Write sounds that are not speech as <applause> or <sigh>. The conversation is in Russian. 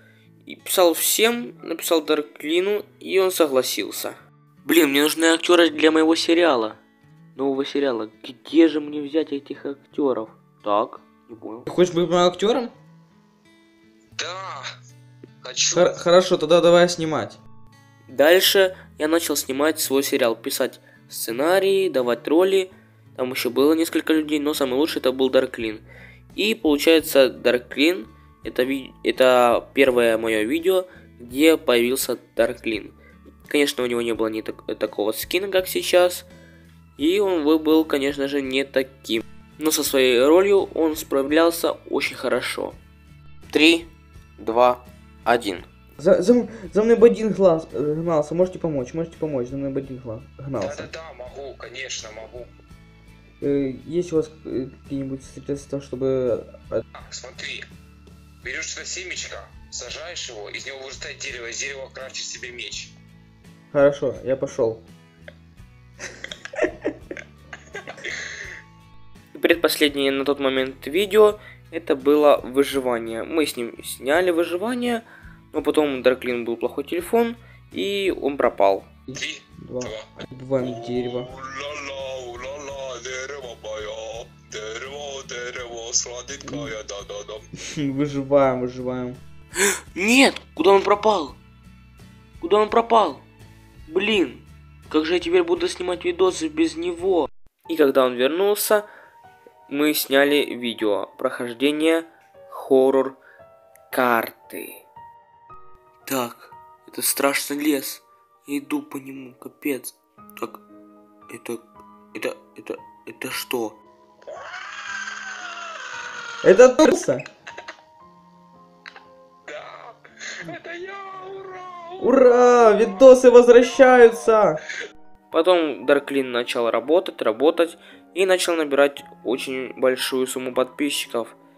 И писал всем, написал Дарклину, и он согласился. Блин, мне нужны актеры для моего сериала. Нового сериала. Где же мне взять этих актеров? Так, не понял. Ты хочешь быть моим актером? Да, хочу. Хор- хорошо, тогда давай снимать. Дальше я начал снимать свой сериал, писать сценарии, давать роли. Там еще было несколько людей, но самый лучший это был Дарклин. И получается, Дарклин это, ви- это первое мое видео, где появился Дарклин. Конечно, у него не было ни так- такого скина, как сейчас. И он был, конечно же, не таким. Но со своей ролью он справлялся очень хорошо. 3, 2, 1. За, за, за мной Бадин глаз, э, гнался, можете помочь, можете помочь, за мной Бадин гла- гнался. Да-да-да, могу, конечно, могу. Э, есть у вас э, какие-нибудь средства, чтобы... А, смотри, берешь это семечко, сажаешь его, из него вырастает дерево, из дерева крафтишь себе меч. Хорошо, я пошел. И предпоследнее на тот момент видео это было выживание. Мы с ним сняли выживание, но потом у Дарклин был плохой телефон, и он пропал. Три, Два. два. Добываем дерево. <laughs> Выживаем, выживаем. Нет, куда он пропал? Куда он пропал? Блин, как же я теперь буду снимать видосы без него? И когда он вернулся, мы сняли видео прохождения хоррор карты. Так, это страшный лес. Я иду по нему, капец. Так, это, это, это, это что? Это Турса! Да, это я, ура! Ура! Видосы возвращаются! Потом Дарклин начал работать, работать и начал набирать очень большую сумму подписчиков.